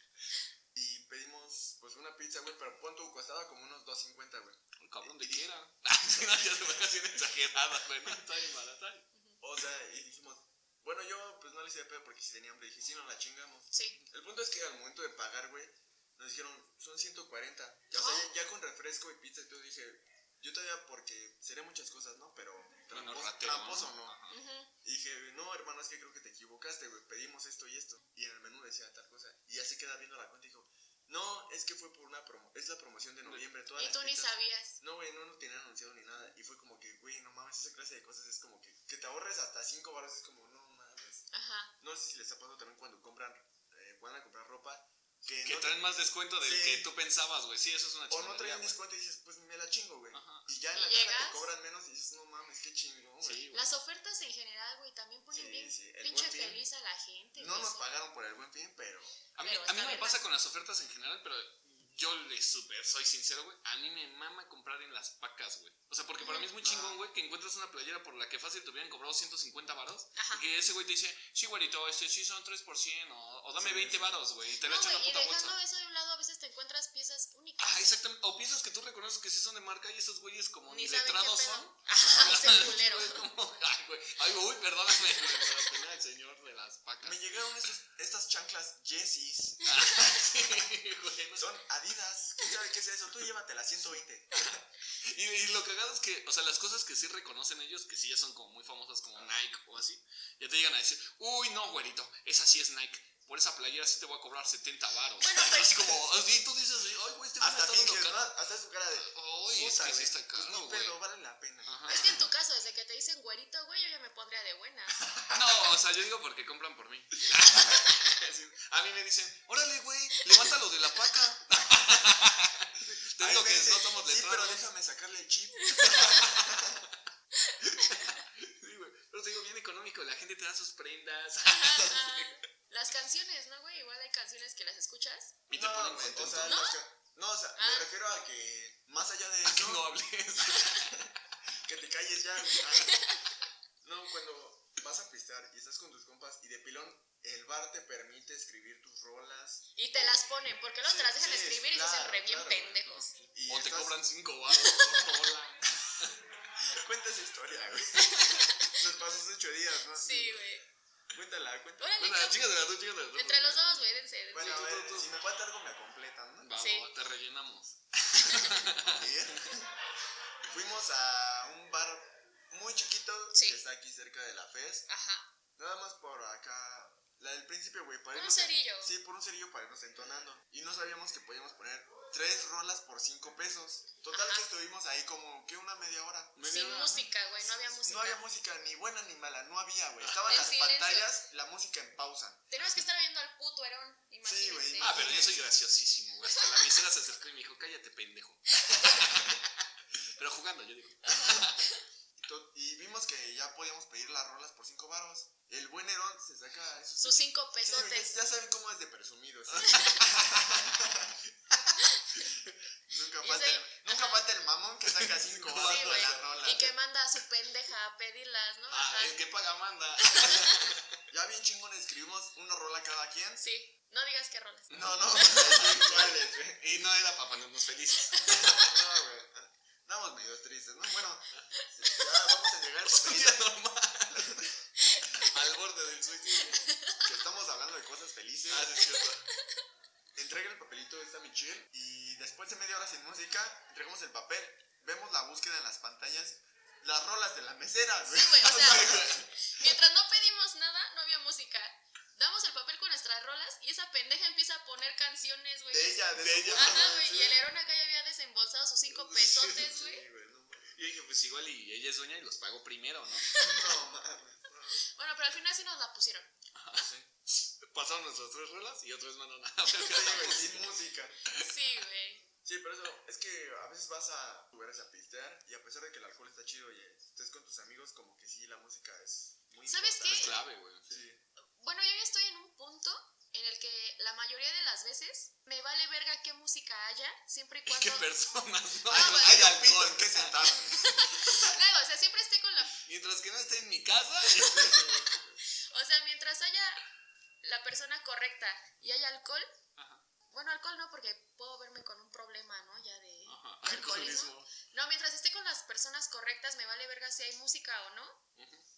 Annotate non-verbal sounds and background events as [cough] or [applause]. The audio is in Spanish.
Y pedimos, pues, una pizza, güey. Pero pon tu costaba como unos 2.50, güey. El cabrón de quiera. [laughs] Si no, ya se van haciendo exageradas, güey. No, está bien mala, está bien. O sea, y dijimos. Bueno, yo, pues, no le hice de pedo porque si tenía hambre. Dije, sí, no la chingamos. Sí. El punto es que al momento de pagar, güey, nos dijeron, son 140. O sea, Ah. ya, ya con refresco y pizza y todo, dije, yo todavía porque seré muchas cosas, ¿no? Pero Bueno, tramposo, ratero, tramposo ¿no? Ah. ¿no? Ajá. Ujú. Y dije, no, hermano, es que creo que te equivocaste, güey, pedimos esto y esto. Y en el menú decía tal cosa. Y ya se queda viendo la cuenta y dijo, no, es que fue por una promo, es la promoción de noviembre, todas Y las tú ni pizzas- sabías. No, güey, no lo tenían anunciado ni nada. Y fue como que, güey, no mames, esa clase de cosas es como que, que te ahorres hasta 5 baros, es como, no mames. Ajá. No sé si les ha pasado también cuando compran, eh, van a comprar ropa Que, Que no traen más descuento del Sí. que tú pensabas, güey. Sí, eso es una O no chingonería, traen güey. descuento y dices, pues me la chingo, güey. Ajá. Y ya en ¿Y la casa llegas? te cobran menos y dices, no mames, qué chingón, güey. Sí, güey. Las ofertas en general, güey, también ponen Sí, bien sí, el pinche Buen Fin. feliz a la gente. No güey, nos eso. pagaron por el buen fin, pero. A mí, a Pero mí están me buenas. pasa con las ofertas en general, pero yo le super, soy sincero, güey. A mí me mama comprar en las pacas, güey. O sea, porque para mí es muy Ajá. chingón, güey, que encuentras una playera por la que fácil te hubieran cobrado 150 varos. Ajá. Y que ese güey te dice, sí, güerito, este sí son 3%, o, o dame Sí, 20 sí. varos, güey. Y te lo No, echan güey, en la y puta dejando bolsa. eso de un lado, a veces te encuentras piezas únicas. Ah, [laughs] exactamente. O piezas que tú reconoces que sí son de marca y esos güeyes como ni, Ni saben qué letrados pedo. son. Ajá, ese culero. Es [laughs] como, ay, güey. Ay, uy, perdóname, [laughs] me lo tenía el señor de las [laughs] Me pacas. llegaron estos- estas chanclas Jessys. Ah, [laughs] sí, güey, no Son Adidas. ¿Quién sabe qué es eso? Tú llévatela 120. Y, y lo cagado es que, o sea, las cosas que sí reconocen ellos, que sí ya son como muy famosas, como Nike o así, ya te llegan a decir, uy, no, güerito, esa sí es Nike. Por esa playera sí te voy a cobrar 70 varos. [laughs] Bueno, pues, pero- así como, así tú dices, ay, güey, este güey me Hasta está dando finges, ¿no? cara. Hasta su cara de. Ay, es "Puta, que sí güey, está pues caro, ni güey. pedo, vale la pena. Ajá. Es que en ah. tu caso, desde que te dicen güerito, güey, yo ya me pondría de buenas. [laughs] Ah, No, o sea, yo digo porque compran por mí. A mí me dicen, órale, güey, levántalo de la paca. Te Ahí digo me que dice, no somos Sí, pero letrados. déjame sacarle el chip. Sí, güey, pero te digo, bien económico, la gente te da sus prendas. Ajá. ah, Las canciones, ¿no, güey? Igual hay canciones que las escuchas. Y te ponen güey, contento. O sea, ¿No? los que- no, o sea, Ah. me refiero a que más [laughs] allá de Ah, que eso, no hables. que te calles ya. güey. Ah. No, cuando vas a pistear y estás con tus compas y de pilón, el bar te permite escribir tus rolas. Y te las ponen, porque luego te las Sí, dejan sí, escribir y se hacen claro, re bien claro, güey. pendejos. Y O te estás- cobran 5 baros [laughs] por rola. [laughs] Cuenta esa [laughs] historia, güey. Nos pasas ocho días, ¿no? Sí, güey. Cuéntala, cuéntala. Órale, Bueno, ¿qué- chicas de las dos, chicas de las dos. Entre los dos, güey, dense, dense. Bueno, a tú, ver, tú, tú. si me falta algo me completan, ¿no? [laughs] Vamos, Sí. te rellenamos. Bien. Fuimos a un bar muy chiquito Sí. que está aquí cerca de la FES. Ajá. Nada más por acá. La del principio, güey. para Un irnos- cerillo. Sí, por un cerillo para irnos entonando. Y no sabíamos que podíamos poner tres rolas por cinco pesos. Total Ajá. que estuvimos ahí como que una media hora. Sin música, güey, no había música. No había música ni buena ni mala, no había, güey. Estaban En las silencio. pantallas, la música en pausa. Tenemos que estar viendo al puto Herón, imagínense. güey. Ah, pero yo soy graciosísimo, güey. Hasta la mesera se acercó y me dijo, cállate, [laughs] pendejo. Pero jugando, yo digo. To- Y vimos que ya podíamos pedir las rolas por cinco varos. El buen Herón se saca esos Sus cinco Sí, güey, pesotes. ya, ya saben cómo es de presumido. [laughs] sí. nunca Y falta, soy- el, nunca ajá. falta el mamón que saca cinco Sí, varos Sí, de güey. la rola. Y que manda a su pendeja a pedirlas, ¿no? Ah, Ajá. el que paga manda. Ya bien chingón escribimos una rola cada quien. Sí, no digas que rolas. No, no, [laughs] pues, así iguales, güey. Y no era para ponernos felices. [laughs] No, güey. Andamos medio tristes, ¿no? Bueno, ya vamos a llegar al Es un papelito, día normal. [laughs] Al borde del suicidio. que estamos hablando de cosas felices. Ah, sí, es cierto. Entrega el papelito esta Michelle y después de media hora sin música, entregamos el papel, vemos la búsqueda en las pantallas, las rolas de la mesera, güey. Sí, [laughs] güey, o sea, mientras no pedimos nada, no había música. Damos el papel con nuestras rolas y esa pendeja empieza a poner canciones, güey. de ella, de, De su ella. gusto, Ajá, güey, sí. y el Herón acá ya había desembolsado sus cinco pesotes, Sí, güey. güey, no mames. Yo dije, pues igual y ella es dueña y los pago primero, ¿no? No mames. Bueno, pero al final sí nos la pusieron. Pasaron nuestras tres rolas y otras mandaron a Sí, güey, sin música. Sí, güey. Sí, pero eso, es que a veces vas a lugares a pistear y a pesar de que el alcohol está chido y estés con tus amigos, como que sí, la música es muy ¿Sabes importante. Es qué? clave, güey. Sí. Bueno, yo ya estoy en un punto en el que la mayoría de las veces me vale verga qué música haya, siempre y ¿Y [laughs] qué cuando. personas? ¿no? Ah, güey. Hay al alcohol. pito en qué sentarme. [laughs] No, o sea, siempre estoy con la. Mientras que no esté en mi casa. [laughs] este, O sea, mientras haya la persona correcta y haya alcohol. Ajá. Bueno, alcohol no, porque puedo verme con un problema, ¿no? Ya de. Ajá, de alcoholismo. No, mientras esté con las personas correctas, me vale verga si hay música o no. Ujú.